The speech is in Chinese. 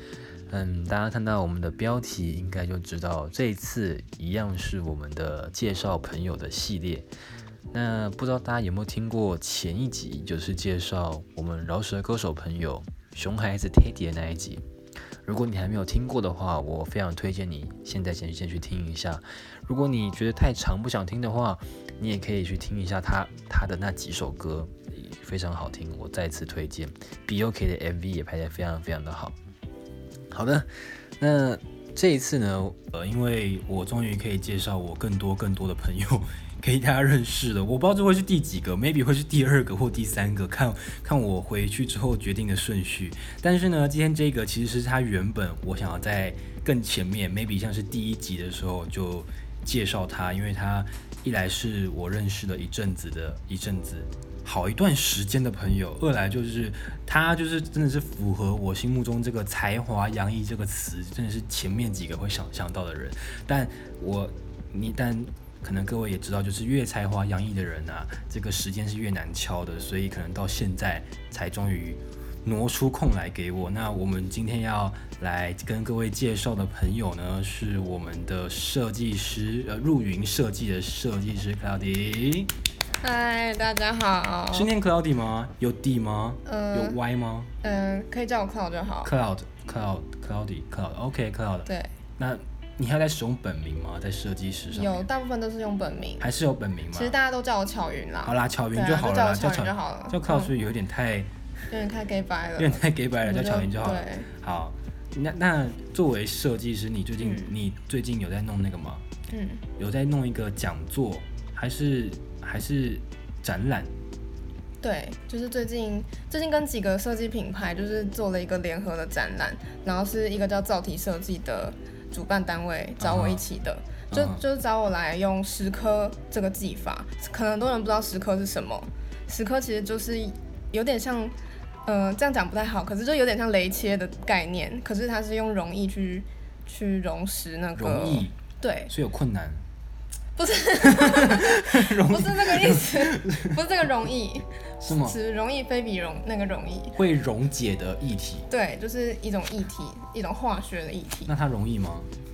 嗯，大家看到我们的标题，应该就知道这次一样是我们的介绍朋友的系列。那不知道大家有没有听过前一集，就是介绍我们饶舌歌手朋友熊孩子 Teddy 的那一集。如果你还没有听过的话，我非常推荐你现在先先去听一下。如果你觉得太长不想听的话，你也可以去听一下他他的那几首歌，非常好听，我再次推荐。B.O.K 的 MV 也拍得非常非常的好。好的，那这一次呢，呃，因为我终于可以介绍我更多更多的朋友给大家认识了。我不知道这会是第几个，maybe 会是第二个或第三个，看看我回去之后决定的顺序。但是呢，今天这个其实是他原本我想要在更前面，maybe 像是第一集的时候就介绍他，因为他一来是我认识了一阵子的一阵子。好一段时间的朋友，二来就是他就是真的是符合我心目中这个才华洋溢这个词，真的是前面几个会想想到的人。但我你但可能各位也知道，就是越才华洋溢的人啊，这个时间是越难敲的，所以可能到现在才终于挪出空来给我。那我们今天要来跟各位介绍的朋友呢，是我们的设计师呃入云设计的设计师 Cloudy。嗨，大家好。是念 cloudy 吗？有 d 吗？哦呃有 y 吗嗯、可以叫我 Cloud 就好。 ？cloud cloud cloudy cloud OK cloud。对，那你还有在使用本名吗？在设计师上面有大部分都是用本名，还是有本名吗其？实大家都叫我巧云啦。好啦，巧云对啊就好了啦，就叫我巧巧云就好了嗯叫 cloud 是不是有点太有点太 gay 白有了。点太给白我了，叫就巧云就好了。对，好，那那作为设计师，你最近嗯你最近有在弄那个吗？嗯，有在弄一个讲座，还是还是展览？对，就是最近最近跟几个设计品牌就是做了一个联合的展览，然后是一个叫造体设计的主办单位找我一起的。就嗯哼就是找我来用石刻这个技法，可能很多人不知道石刻是什么。石刻其实就是有点像，呃，这样讲不太好，可是就有点像雷切的概念，可是它是用容易去去溶蚀那个，容易，对，所以有困难。不是，不是这个意思，不是这个容易，是吗？只容易非比容那个容易，会溶解的液体，对，就是一种液体，一种化学的液体，那它容易吗？